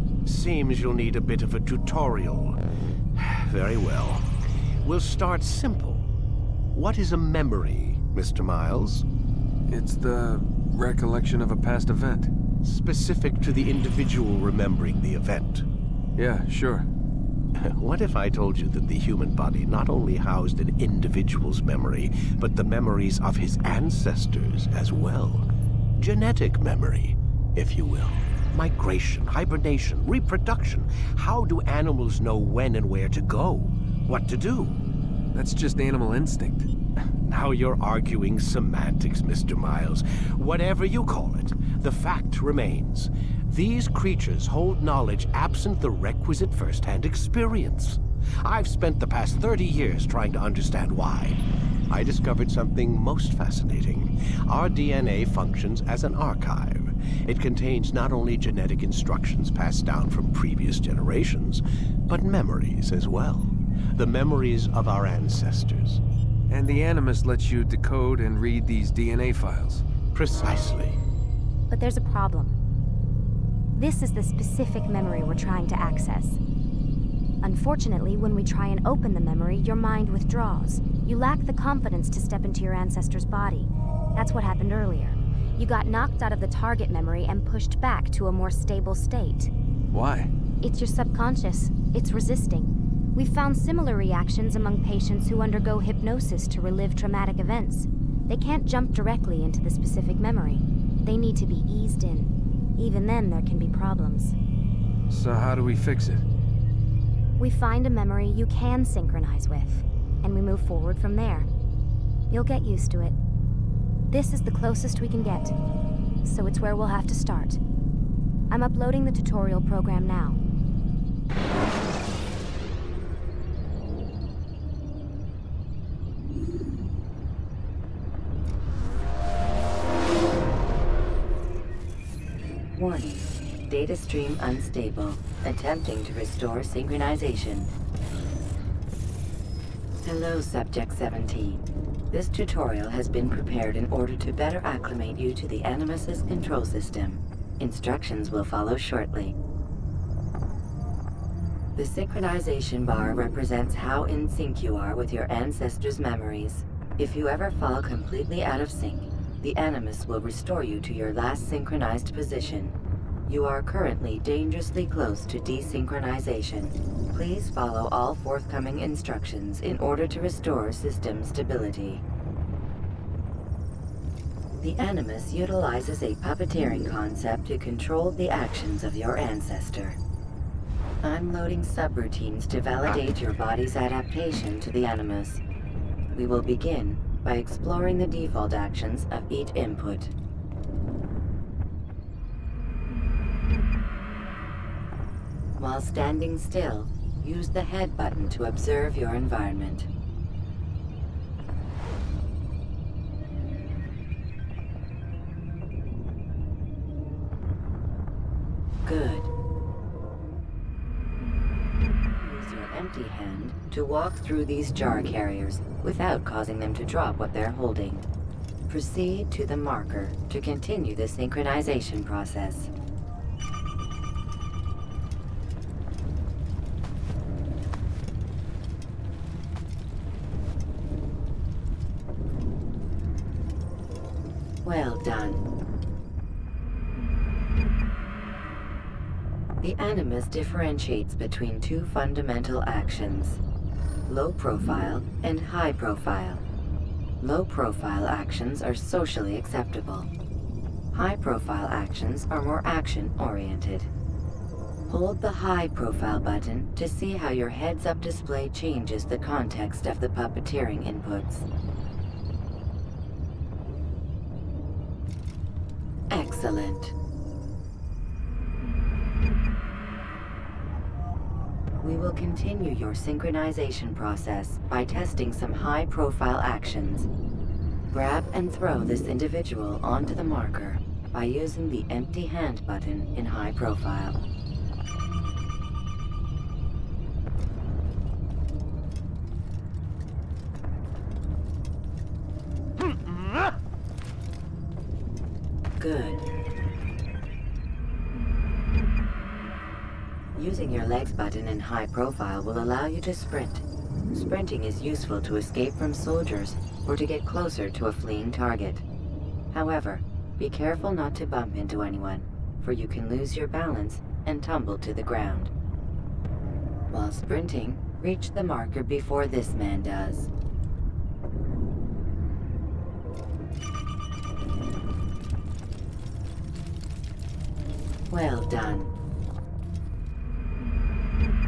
Seems you'll need a bit of a tutorial. Very well. We'll start simple. What is a memory, Mr. Miles? It's the recollection of a past event. Specific to the individual remembering the event. Yeah, sure. What if I told you that the human body not only housed an individual's memory, but the memories of his ancestors as well? Genetic memory, if you will. Migration, hibernation, reproduction. How do animals know when and where to go? What to do? That's just animal instinct. Now you're arguing semantics, Mr. Miles. Whatever you call it, the fact remains. These creatures hold knowledge absent the requisite first-hand experience. I've spent the past 30 years trying to understand why. I discovered something most fascinating. Our DNA functions as an archive. It contains not only genetic instructions passed down from previous generations, but memories as well. The memories of our ancestors. And the Animus lets you decode and read these DNA files. Precisely. But there's a problem. This is the specific memory we're trying to access. Unfortunately, when we try and open the memory, your mind withdraws. You lack the confidence to step into your ancestor's body. That's what happened earlier. You got knocked out of the target memory and pushed back to a more stable state. Why? It's your subconscious. It's resisting. We've found similar reactions among patients who undergo hypnosis to relive traumatic events. They can't jump directly into the specific memory. They need to be eased in. Even then, there can be problems. So how do we fix it? We find a memory you can synchronize with, and we move forward from there. You'll get used to it. This is the closest we can get, so it's where we'll have to start. I'm uploading the tutorial program now. Stream unstable. Attempting to restore synchronization. Hello, Subject 17. This tutorial has been prepared in order to better acclimate you to the Animus's control system. Instructions will follow shortly. The synchronization bar represents how in sync you are with your ancestors' memories. If you ever fall completely out of sync, the Animus will restore you to your last synchronized position. You are currently dangerously close to desynchronization. Please follow all forthcoming instructions in order to restore system stability. The Animus utilizes a puppeteering concept to control the actions of your ancestor. I'm loading subroutines to validate your body's adaptation to the Animus. We will begin by exploring the default actions of each input. While standing still, use the head button to observe your environment. Good. Use your empty hand to walk through these jar carriers without causing them to drop what they're holding. Proceed to the marker to continue the synchronization process. Well done. The Animus differentiates between two fundamental actions, low profile and high profile. Low profile actions are socially acceptable. High profile actions are more action oriented. Hold the high profile button to see how your heads up display changes the context of the puppeteering inputs. Excellent. We will continue your synchronization process by testing some high-profile actions. Grab and throw this individual onto the marker by using the empty hand button in high profile. In high profile will allow you to sprint. Sprinting is useful to escape from soldiers or to get closer to a fleeing target. However, be careful not to bump into anyone, for you can lose your balance and tumble to the ground. While sprinting, reach the marker before this man does. Well done.